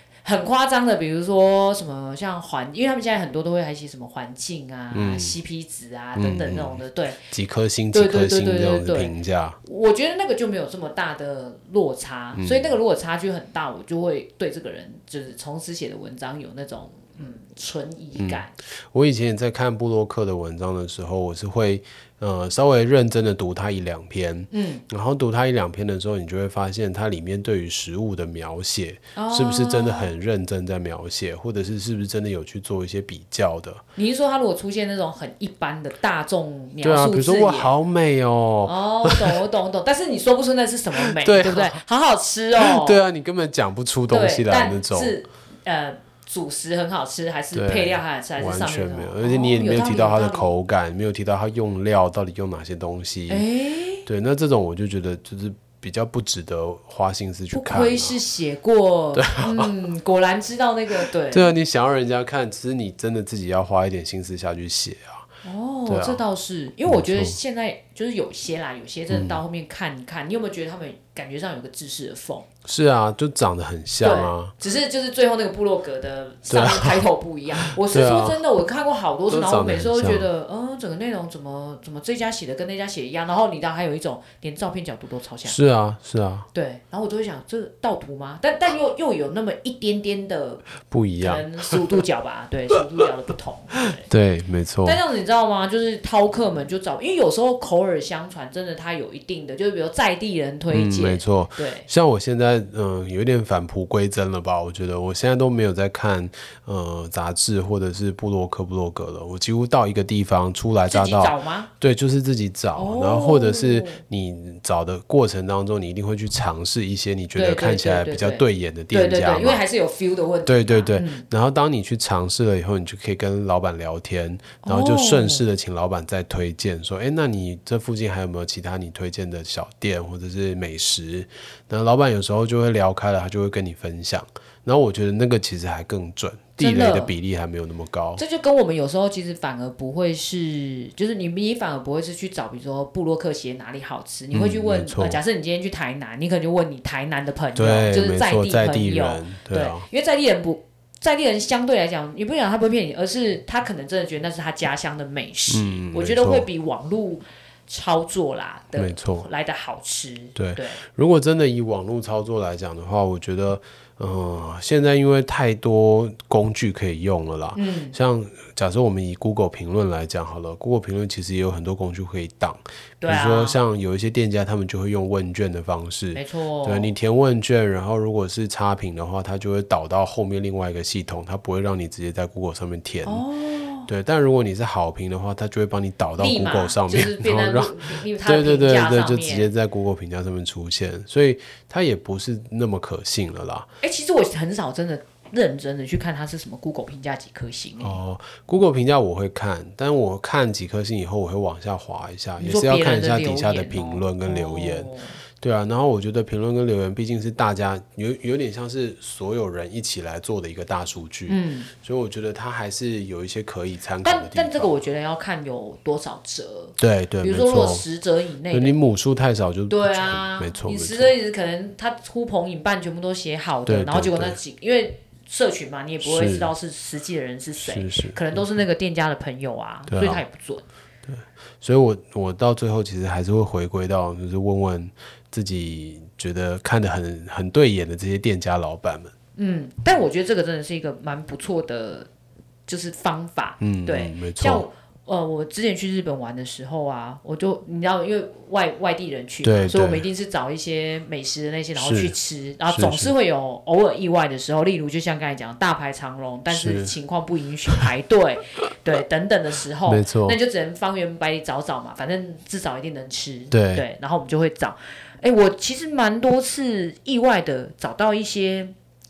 很夸张的，比如说什么像环，因为他们现在很多都会还写什么环境啊、CP 嗯值啊等等那种的。对，几颗星对几颗星对对对这样子对对评价，我觉得那个就没有这么大的落差，嗯所以那个如果差距很大，我就会对这个人就是从此写的文章有那种嗯存疑感。我以前也在看布洛克的文章的时候，我是会呃稍微认真的读他一两篇，嗯，然后读他一两篇的时候，你就会发现它里面对于食物的描写、哦是不是真的很认真在描写，或者是是不是真的有去做一些比较的，你是说他如果出现那种很一般的大众描对啊，述比如字说眼？哇好美哦，哦，我懂，我懂，我懂。但是你说不出那是什么美， 对啊不对？好好吃 ，哦对啊，你根本讲不出对，东西来但那种。是呃，主食很好吃，还是对配料还是还是完上全面没有，什么而且你也哦没有道理提到它的道理口感，没有提到它用料到底用哪些东西。哎对，那这种我就觉得就是比较不值得花心思去不看、啊。啊亏是写过，嗯，果然知道那个对。 对啊，你想要人家看，其实你真的自己要花一点心思下去写啊。哦对啊这倒是，因为我觉得现在就是有些啦，有些真嗯的到后面看一看，你有没有觉得他们感觉上有个知识的缝？是啊，就长得很像啊，只是就是最后那个部落格的上面开头 不一样。我是说真的，我看过好多次，都然后我啊长得每很次都像觉得，嗯，整个内容怎么怎么这家写的跟那家写一样，然后你知道还有一种连照片角度都超像，是啊，是啊，对，然后我都会想这个盗图吗？但但又又有那么一点点的不一可样，能十五度角 吧，对，十五度角的不同。对对，没错但，这样子你知道吗？就是饕客们就找，因为有时候口耳相传，真的它有一定的，就是比如在地人推嗯，没荐，错，对，像我现在，嗯、有点返璞归真了吧？我觉得我现在都没有在看，呃，杂志或者是布洛克布洛格了。我几乎到一个地方初来自乍己到，找吗？对，就是自己找，哦然后或者是你找的过程当中，你一定会去尝试一些你觉对得对看起来对对比较对对眼的对店对家对，因为嘛。还是有 feel 的问题嘛。对对对，嗯然后当你去尝试了以后，你就可以跟老板聊天，然后就顺势的请老板再推荐，说，哎，那你这附近还有没有其他你推荐的小店或者是美食？然后老板有时候就会聊开了，他就会跟你分享。然后我觉得那个其实还更准，地真雷的的比例还没有那么高。这就跟我们有时候其实反而不会是，就是你你反而不会是去找，比如说布洛克鞋哪里好吃，你会去问嗯没。错呃假设你今天去台南，你可能就问你台南的朋友，对，就是没错，在地朋友，人，对啊，因为在地人不。在地人相对来讲，也不讲他不会骗你，而是他可能真的觉得那是他家乡的美食。嗯我没觉得错会比网络操作啦的没错来的好吃。对对，如果真的以网络操作来讲的话，我觉得，呃，现在因为太多工具可以用了啦。嗯，像假设我们以 Google 评论来讲好了，Google 评论其实也有很多工具可以挡，对啊，比如说像有一些店家他们就会用问卷的方式，没错，对你填问卷，然后如果是差评的话，它就会导到后面另外一个系统，它不会让你直接在 Google 上面填。对，但如果你是好评的话，它就会帮你导到立马 Google 上面，就是变然在后让路因为他对对的评对价对，上就直面。接在 Google 评价上面出现，所以它也不是那么可信了啦。哎，其实我很少真的认真的去看它是什么 Google 评价几颗星。哎哦，Google 评价我会看，但我看几颗星以后，我会往下滑一下，你也说是要别看人一下留底下的言哦评论跟留言。哦对啊，然后我觉得评论跟留言毕竟是大家有有点像是所有人一起来做的一个大数据，嗯，所以我觉得它还是有一些可以参嗯考的地但方。但这个我觉得要看有多少折，对对，比如没说如果错，十折以内就的你母数太少就对啊，没错你没实错，的意思可能他呼朋引伴，全部都写好的，对对然后结果那对几因为社群嘛，你也不会是知道是实际的人是谁，是是。可能都是那个店家的朋友啊，对啊所以他也不准。所以我我到最后其实还是会回归到，就是问问自己觉得看得很很对眼的这些店家老板们。嗯，但我觉得这个真的是一个蛮不错的，就是方法。嗯，对嗯没像错我，呃，我之前去日本玩的时候啊，我就你知道，因为外外地人去嘛，对所以我对们一定是找一些美食的那些，然后是去吃，然后是总是是会有偶尔意外的时候，例如就像刚才讲的大排长龙，但是是情况不允许排 队，对等等的时候，没错那你就只能方圆百里找找嘛，反正至少一定能吃，对对，然后我们就会找。哎，我其实蛮多次意外的找到一些。